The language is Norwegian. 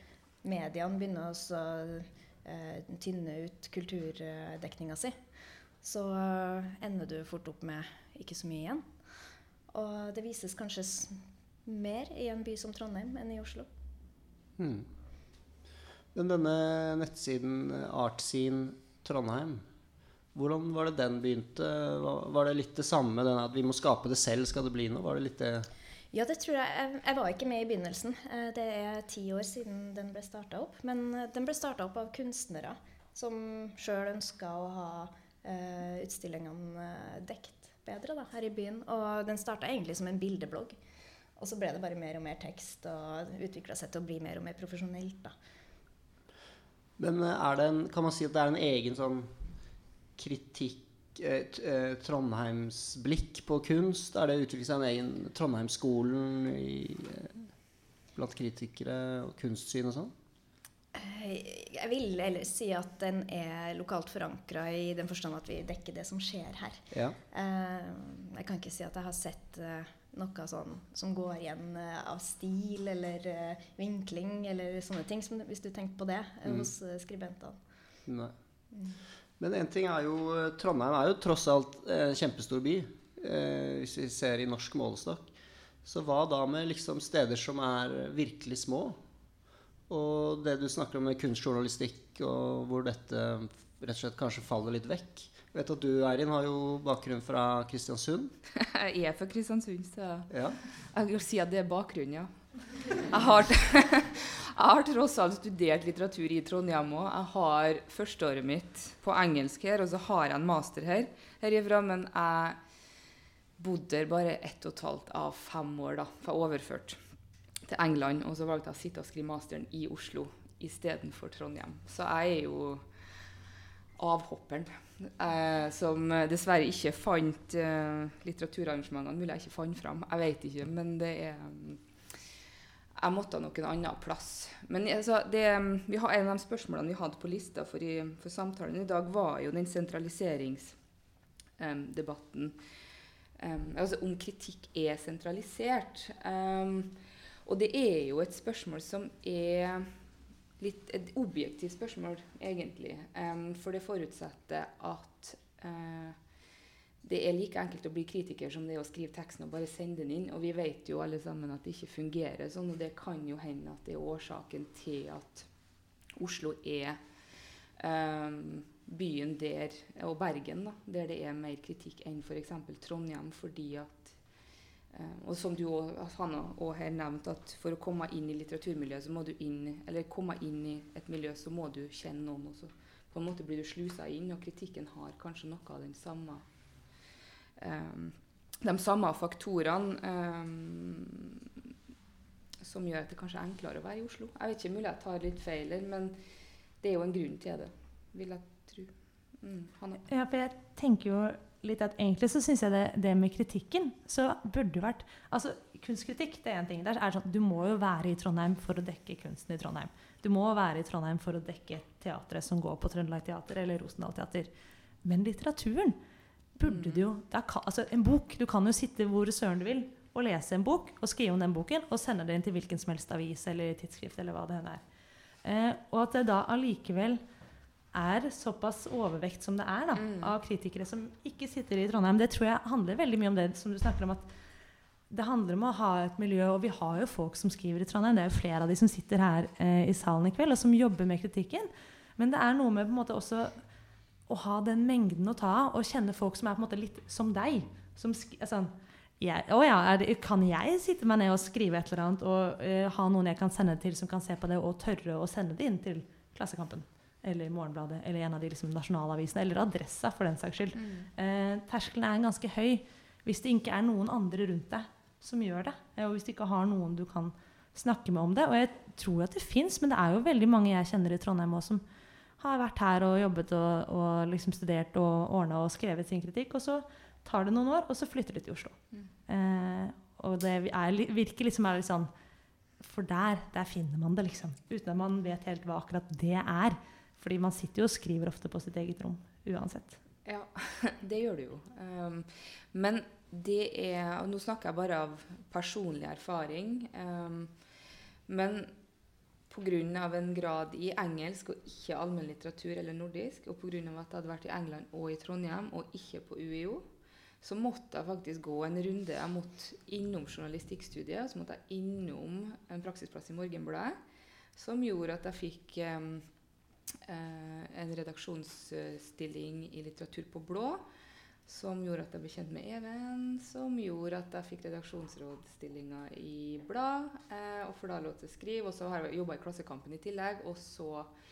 mediene begynner å så, tynne ut kulturdekninga si, så eh, ender du fort opp med ikke så mye igjen. Og det vises kanskje mer i en by som Trondheim enn i Oslo. Hmm. Men denne nettsiden eh, Artscene Trondheim, hvordan var det den begynte? Var det litt det samme, at vi må skape det selv, skal det bli noe? Var det litt det Ja, det tror jeg. Jeg, var ikke med i begynnelsen. Eh, Det er ti år siden den ble starta opp. Men eh, den ble starta opp av kunstnere som sjøl ønska å ha eh, utstillingene dekt bedre da, her i byen. Og den starta egentlig som en bildeblogg. Og så ble det bare mer og mer tekst, og utvikla seg til å bli mer og mer profesjonelt. da. Men en, kan man si at det er en egen sånn kritikk eh, eh, på kunst? Er det utviklet seg en egen Trondheimsskolen i, eh, blant kritikere og kunstsyn og sånn? Jeg vil ellers si at den er lokalt forankra i den forstand at vi dekker det som skjer her. Ja. Jeg kan ikke si at jeg har sett noe sånn som går igjen av stil eller vinkling eller sånne ting, hvis du tenker på det Mm. hos skribentene. Nei. Men en ting er jo eh, Trondheim er jo tross alt eh, en kjempestor by, eh, hvis vi ser i norsk målestokk. Så hva da med liksom steder som er virkelig små? Og det du snakker om med kunstjournalistikk, og hvor dette rett og slett kanskje faller litt vekk. Jeg vet at du, Eirin, har jo bakgrunn fra Kristiansund. Jeg er fra Kristiansund, så Ja. jeg vil si at det er bakgrunnen, ja. Jeg har, jeg har tross alt studert litteratur i Trondheim òg. Jeg har førsteåret mitt på engelsk her, og så har jeg en master her herifra. Men jeg bodde der bare ett og et halvt av fem år, da. For jeg overførte overført til England. Og så valgte jeg å sitte og skrive masteren i Oslo istedenfor Trondheim. Så jeg er jo avhopperen. Eh, som dessverre ikke fant eh, litteraturarrangementene. Mulig jeg ikke fant fram. Jeg vet ikke, men det er Jeg måtte nok en annen plass. Men altså, det, har, en av de spørsmålene vi hadde på lista for, i, for samtalen i dag, var jo den sentraliseringsdebatten. altså om kritikk er sentralisert. Um, og det er jo et spørsmål som er litt et objektivt spørsmål, egentlig. For det forutsetter at eh, det er like enkelt å bli kritiker som det er å skrive teksten og bare sende den inn. Og vi vet jo alle sammen at det ikke fungerer sånn, og det kan jo hende at det er årsaken til at Oslo er um, byen der, og Bergen, da, der det er mer kritikk enn f.eks. Trondheim, fordi at Eh, og som du også, han òg har nevnt, at for å komme inn i litteraturmiljøet, så må du inn Eller komme inn i et miljø, så må du kjenne noen. Og på en måte blir du slusa inn, og kritikken har kanskje noe av den samme De samme faktorene eh, som gjør at det kanskje er enklere å være i Oslo. Jeg vet ikke, mulig jeg tar litt feil men det er jo en grunn til det, vil jeg tro. Mm, Ja, for jeg tenker jo litt at egentlig så syns jeg det, det med kritikken så burde vært Altså, kunstkritikk, det er én ting. Der er sånn, du må jo være i Trondheim for å dekke kunsten i Trondheim. Du må være i Trondheim for å dekke teatret som går på Trøndelag Teater eller Rosendal Teater. Men litteraturen burde Mm. du jo kan, altså En bok Du kan jo sitte hvor søren du vil og lese en bok og skrive om den boken og sende det inn til hvilken som helst avis eller tidsskrift eller hva det enn er. Eh, og at det da allikevel er såpass overvekt som det er da, Mm. av kritikere som ikke sitter i Trondheim, det tror jeg handler veldig mye om det som du snakker om. at Det handler om å ha et miljø, og vi har jo folk som skriver i Trondheim. Det er jo flere av de som sitter her eh, i salen i kveld, og som jobber med kritikken. Men det er noe med på en måte også å ha den mengden å ta av, og kjenne folk som er på en måte litt som deg. Som sånn, jeg, å ja, det, kan jeg sitte meg ned og skrive et eller annet og uh, ha noen jeg kan sende til, som kan se på det og tørre å sende det inn til Klassekampen? Eller Morgenbladet, eller en av de liksom, nasjonalavisene, eller Adressa, for den saks skyld. Eh, terskelen er ganske høy hvis det ikke er noen andre rundt deg som gjør det. eh, Og hvis du ikke har noen du kan snakke med om det. Og jeg tror at det fins, men det er jo veldig mange jeg kjenner i Trondheim også, som har vært her og jobbet og, og liksom studert og ordna og skrevet sin kritikk. Og så tar det noen år, og så flytter de til Oslo. Mm. Eh, og det er, virker liksom er litt sånn For der, der finner man det, liksom. Uten at man vet helt hva akkurat det er. Fordi man sitter jo og skriver ofte på sitt eget rom uansett. Ja, det gjør det jo. Um, men det er og Nå snakker jeg bare av personlig erfaring. Um, men pga. en grad i engelsk og ikke allmennlitteratur eller nordisk, og pga. at jeg hadde vært i England og i Trondheim og ikke på UiO, så måtte jeg faktisk gå en runde. Jeg måtte innom journalistikkstudiet, så måtte jeg innom en praksisplass i Morgenbladet, som gjorde at jeg fikk eh, en redaksjonsstilling i litteratur på blå. Som gjorde at jeg ble kjent med Even. Som gjorde at jeg fikk redaksjonsrådstillinga i blad. Eh, og får da lov til å skrive. Og så har jeg jobba i Klassekampen i tillegg. Og så